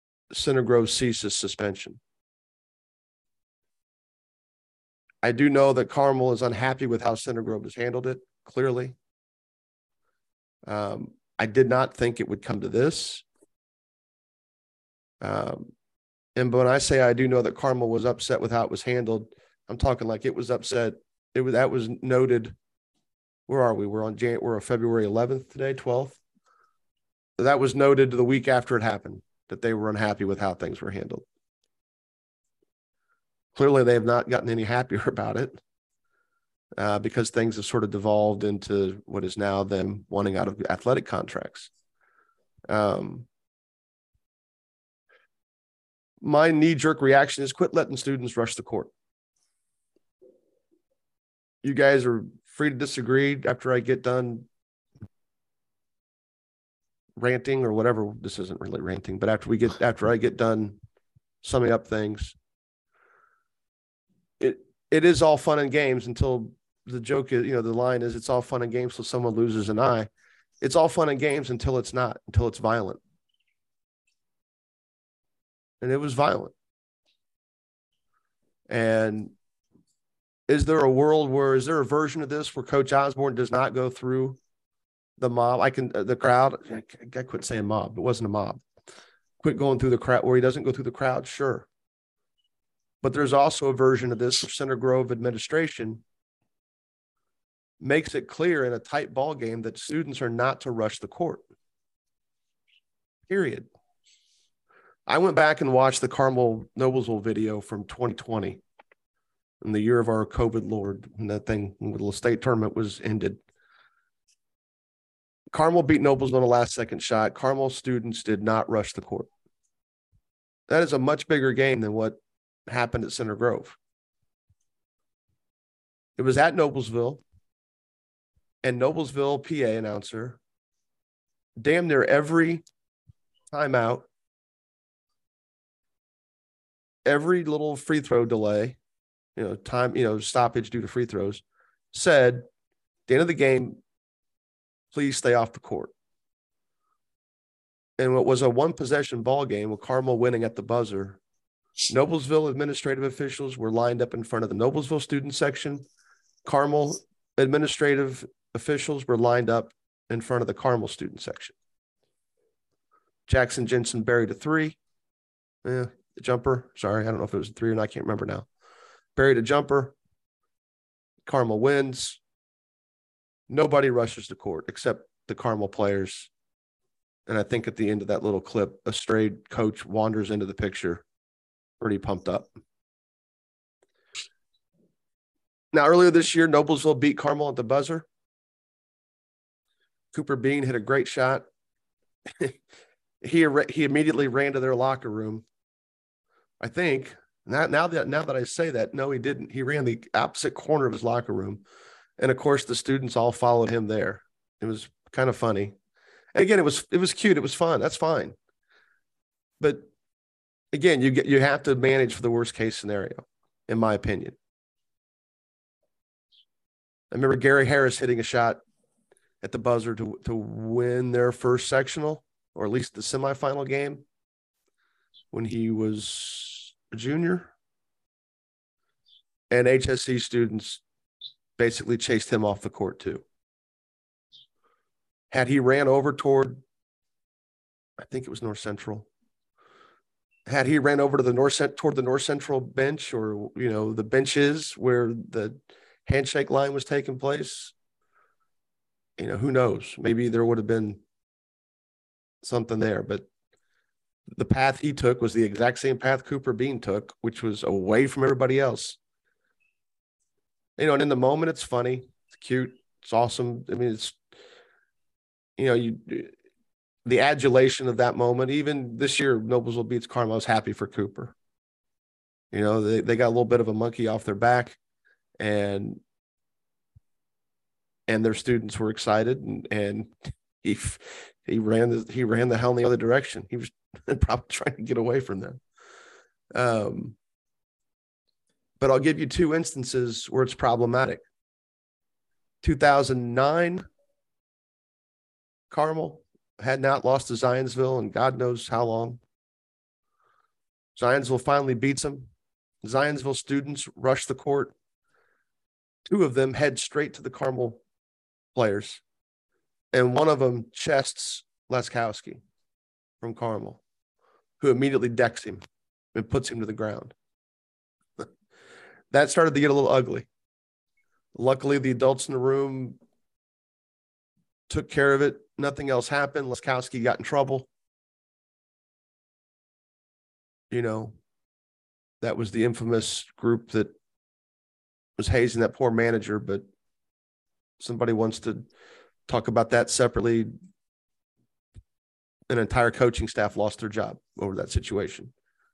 Center Grove ceases suspension. I do know that Carmel is unhappy with how Center Grove has handled it. Clearly, um, I did not think it would come to this. Um, and when I say I do know that Carmel was upset with how it was handled, I'm talking like it was upset. It was that was noted. Where are we? We're on Jan. We're on February 11th today, 12th. That was noted the week after it happened that they were unhappy with how things were handled. Clearly, they have not gotten any happier about it uh, because things have sort of devolved into what is now them wanting out of athletic contracts. Um, my knee jerk reaction is quit letting students rush the court. You guys are free to disagree after I get done ranting or whatever. This isn't really ranting, but after we get after I get done summing up things, it it is all fun and games until the joke is, you know, the line is it's all fun and games till someone loses an eye. It's all fun and games until it's not, until it's violent. And it was violent. And is there a world where is there a version of this where Coach Osborne does not go through the mob? I can the crowd. I, I quit saying mob. It wasn't a mob. Quit going through the crowd where he doesn't go through the crowd. Sure, but there's also a version of this Center Grove administration makes it clear in a tight ball game that students are not to rush the court. Period. I went back and watched the Carmel Noblesville video from 2020 in the year of our COVID Lord, when that thing, the state tournament was ended. Carmel beat Nobles on a last second shot. Carmel students did not rush the court. That is a much bigger game than what happened at Center Grove. It was at Noblesville, and Noblesville PA announcer, damn near every timeout, every little free throw delay, you know, time, you know, stoppage due to free throws, said, the end of the game, please stay off the court. And what was a one possession ball game with Carmel winning at the buzzer, Noblesville administrative officials were lined up in front of the Noblesville student section. Carmel administrative officials were lined up in front of the Carmel student section. Jackson Jensen buried a three. Yeah, the jumper. Sorry, I don't know if it was a three or not. I can't remember now buried a jumper. Carmel wins. Nobody rushes the court except the Carmel players. And I think at the end of that little clip, a strayed coach wanders into the picture, pretty pumped up. Now, earlier this year, Noblesville beat Carmel at the buzzer. Cooper Bean hit a great shot. he he immediately ran to their locker room. I think now, now that now that I say that, no, he didn't. He ran the opposite corner of his locker room, and of course, the students all followed him there. It was kind of funny. And again, it was it was cute. It was fun. That's fine. But again, you get you have to manage for the worst case scenario, in my opinion. I remember Gary Harris hitting a shot at the buzzer to to win their first sectional, or at least the semifinal game, when he was a junior, and HSE students basically chased him off the court too. Had he ran over toward, I think it was North Central. Had he ran over to the north toward the North Central bench, or you know the benches where the handshake line was taking place, you know who knows? Maybe there would have been something there, but the path he took was the exact same path Cooper Bean took, which was away from everybody else. You know, and in the moment, it's funny, it's cute, it's awesome. I mean, it's you know, you the adulation of that moment. Even this year, Noblesville beats Carmel. I was happy for Cooper. You know, they, they got a little bit of a monkey off their back, and and their students were excited, and and he he ran the he ran the hell in the other direction. He was probably trying to get away from them. Um, but I'll give you two instances where it's problematic. 2009, Carmel had not lost to Zionsville and God knows how long. Zionsville finally beats them. Zionsville students rush the court. Two of them head straight to the Carmel players, and one of them chests Laskowski from Carmel who immediately decks him and puts him to the ground. that started to get a little ugly. Luckily, the adults in the room took care of it. Nothing else happened. Laskowski got in trouble. You know, that was the infamous group that was hazing that poor manager, but somebody wants to talk about that separately. An entire coaching staff lost their job over that situation,